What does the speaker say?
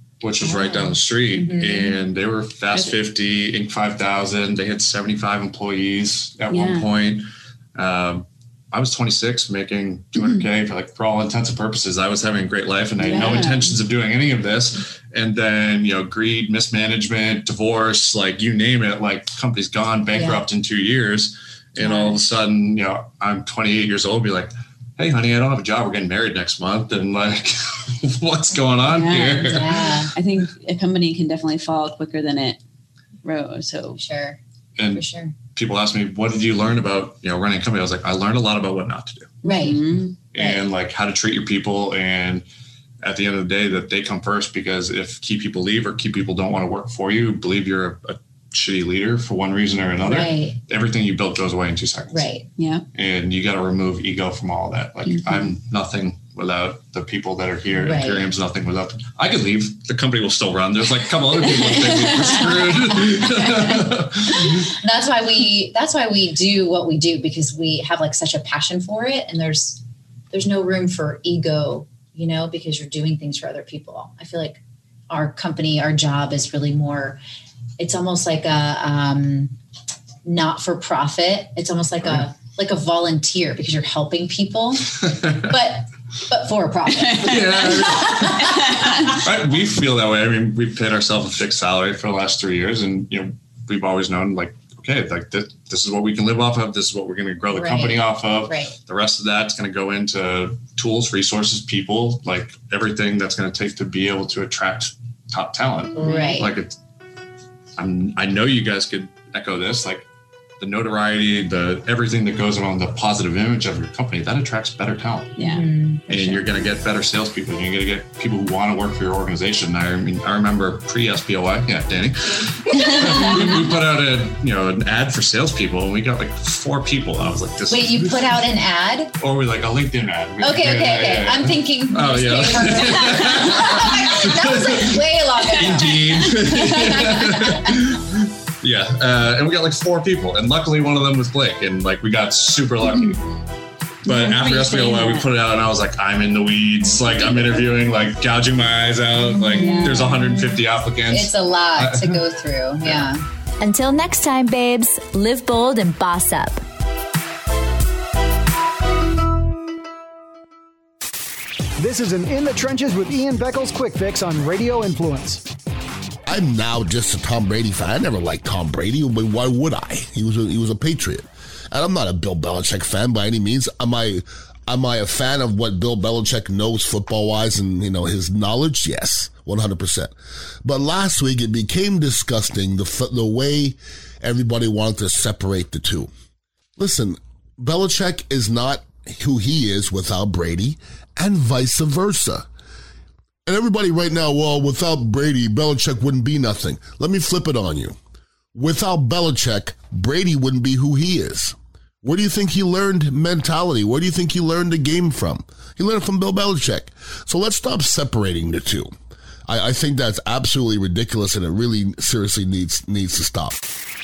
which was right down the street, Mhm. and they were Fast 50, Inc. 5000. They had 75 employees at Yeah. one point. Um, I was 26, making 200k for like for all intents and purposes. I was having a great life, and I had no intentions of doing any of this. And then you know, greed, mismanagement, divorce, like you name it, like company's gone bankrupt in two years. And all of a sudden, you know, I'm 28 years old, be like, hey, honey, I don't have a job. We're getting married next month. And like, what's going on Yeah. here? Yeah, I think a company can definitely fall quicker than it rose. So sure, for sure. People ask me, what did you learn about, you know, running a company? I was like, I learned a lot about what not to do Right. Mhm. and like how to treat your people. And at the end of the day, that they come first because if key people leave or key people don't want to work for you, believe you're a, a shitty leader for one reason or another, Right. everything you built goes away in two seconds. Right. yeah. and you got to remove ego from all that. Like Mhm. I'm nothing without the people that are here. Right. Imperium's nothing without. Them. I could leave. The company will still run. There's like a couple other people that think we're screwed. that's why we that's why we do what we do because we have like such a passion for it and there's there's no room for ego you know because you're doing things for other people i feel like our company our job is really more it's almost like a um not for profit it's almost like a like a volunteer because you're helping people but but for a profit yeah. Right, we feel that way. I mean, we've paid ourselves a fixed salary for the last three years, and you know, we've always known like, okay, like this, this is what we can live off of. This is what we're going to grow the Right. company off of. right The rest of that's going to go into tools, resources, people, like everything that's going to take to be able to attract top talent. right Like it's, I'm, I know you guys could echo this. Like the notoriety, the everything that goes around the positive image of your company that attracts better talent, Yeah. Mhm. and you're going to get better salespeople. You're going to get people who want to work for your organization. I mean, I remember pre SPOI, yeah, Danny. we, we put out a you know an ad for salespeople, and we got like four people. I was like, this. wait you put out an ad or we like a LinkedIn ad. We- Okay, okay, yeah, okay. yeah, yeah. I'm thinking. Oh, yeah. newspaper. that was like way long ago. Indeed. Yeah, uh, and we got like four people, and luckily one of them was Blake, and like we got super lucky. But Yeah, after I SPOY, we put it out, and I was like, I'm in the weeds. Like I'm interviewing, like gouging my eyes out. Like Yeah. there's 150 applicants. It's a lot to go through. Yeah. Until next time, babes, live bold and boss up. This is an In the Trenches with Ian Beckles quick fix on Radio Influence. I'm now just a Tom Brady fan. I never liked Tom Brady, but why would I? He was a, he was a Patriot, and I'm not a Bill Belichick fan by any means. Am I? Am I a fan of what Bill Belichick knows football wise and you know his knowledge? Yes, 100. percent But last week it became disgusting the the way everybody wanted to separate the two. Listen, Belichick is not who he is without Brady, and vice versa. And everybody right now, well, without Brady, Belichick wouldn't be nothing. Let me flip it on you. Without Belichick, Brady wouldn't be who he is. Where do you think he learned mentality? Where do you think he learned the game from? He learned it from Bill Belichick. So let's stop separating the two. I, I think that's absolutely ridiculous and it really seriously needs needs to stop.